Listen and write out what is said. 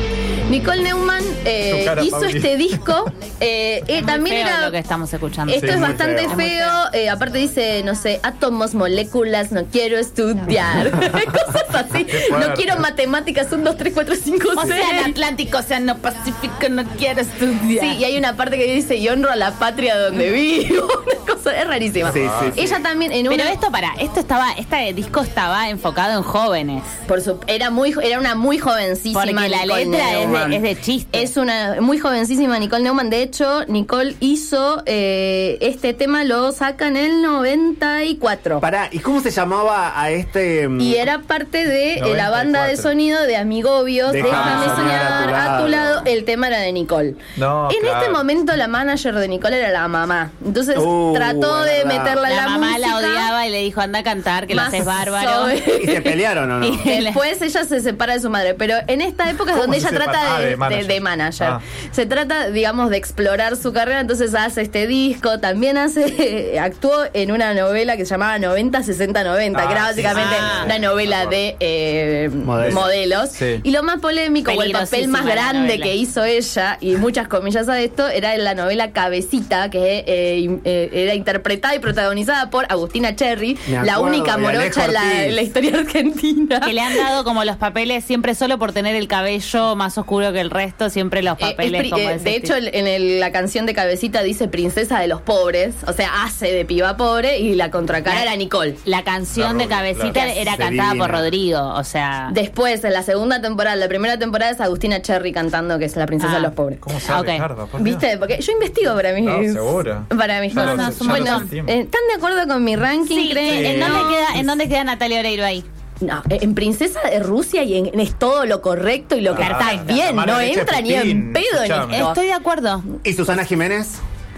Nicole Neumann eh, Tu cara, hizo Pauli. este disco. eh, eh, también Feo era. lo que estamos escuchando. Esto Sí, es muy bastante feo. feo. Es muy eh, aparte dice, no sé, átomos, moléculas, no quiero estudiar. Cosas así. fuerte. No quiero matemáticas, 1, 2, 3, 4, 5, 6. Océano Atlántico, Océano Pacífico, no quiero estudiar. Sí, y hay una parte que dice, y honro a la patria donde vivo. Una cosa, es rarísima. Sí, sí, sí. Ella también en Pero una... esto para, esto estaba, este disco estaba enfocado en jóvenes. Por su- era muy jo- era una muy jovencísima Porque la Nicole letra es Neumann. de, es de chiste. Es una muy jovencísima Nicole Neumann. De hecho, Nicole hizo eh, este tema, lo saca en el 94. Pará, ¿y cómo se llamaba a este? mm, Y era parte de eh, la banda de 94. sonido de Amigobios, Déjame Déjame soñar a tu soñar a lado. tu lado. El tema era de Nicole. No, en claro. este momento la manager de Nicole era la mamá. Entonces Uh, trató de verdad. meterla en la, la mamá música. la odiaba y le dijo, anda a cantar, que lo más haces bárbaro. sobre- ¿Y se pelearon o no? Y- Después ella se separa de su madre, pero en esta época es ¿Cómo donde se ella separa? trata Ah, de, de de- de manager. manager. Ah. Se trata, digamos, de explorar su carrera, entonces hace este disco, también hace, actuó en una novela que se llamaba 90, 60, 90, Ah, que era sí, básicamente sí, sí, sí. una novela Me de eh, Modelos. modelos. Sí. Y lo más polémico o el papel Peligrosísima más la grande novela. que hizo ella, y muchas comillas a esto, era en la novela Cabecita, que eh, in- eh, era interpretada y protagonizada por Agustina Cherry, Me la acuerdo, única y Alejo morocha en la, Ortiz. en la historia argentina. Que le han dado como los papeles siempre solo por tener el cabello más oscuro que el resto, siempre los Eh, es papeles pri- como eh, de ese de hecho, estilo. el- en el- la canción de Cabecita dice princesa de los pobres, o sea, hace de piba pobre y la contracara La- era Nicole. la canción La de Rodri- Cabecita claro. era Se cantada por divina. Rodrigo, o sea... Después, en la segunda temporada, la primera temporada es Agustina Cherry cantando que es la princesa Ah. de los pobres. ¿Cómo sabe, Ok. Carla? Por Dios. ¿Viste? Porque yo investigo para mí. No, seguro. Para mí. Ya lo- ya lo bueno, sentimos. eh, ¿están de acuerdo con mi ranking? Sí, ¿Creen? ¿en, Sí. dónde No. queda, ¿En dónde queda Natalia Oreiro ahí? No, eh, en Princesa de Rusia y en, en es todo lo correcto y lo que Claro, está bien. Ah, la mano No derecha de entra ni en Putin, pedo en escuchame. esto. Eh, Estoy de acuerdo. ¿Y Susana Jiménez?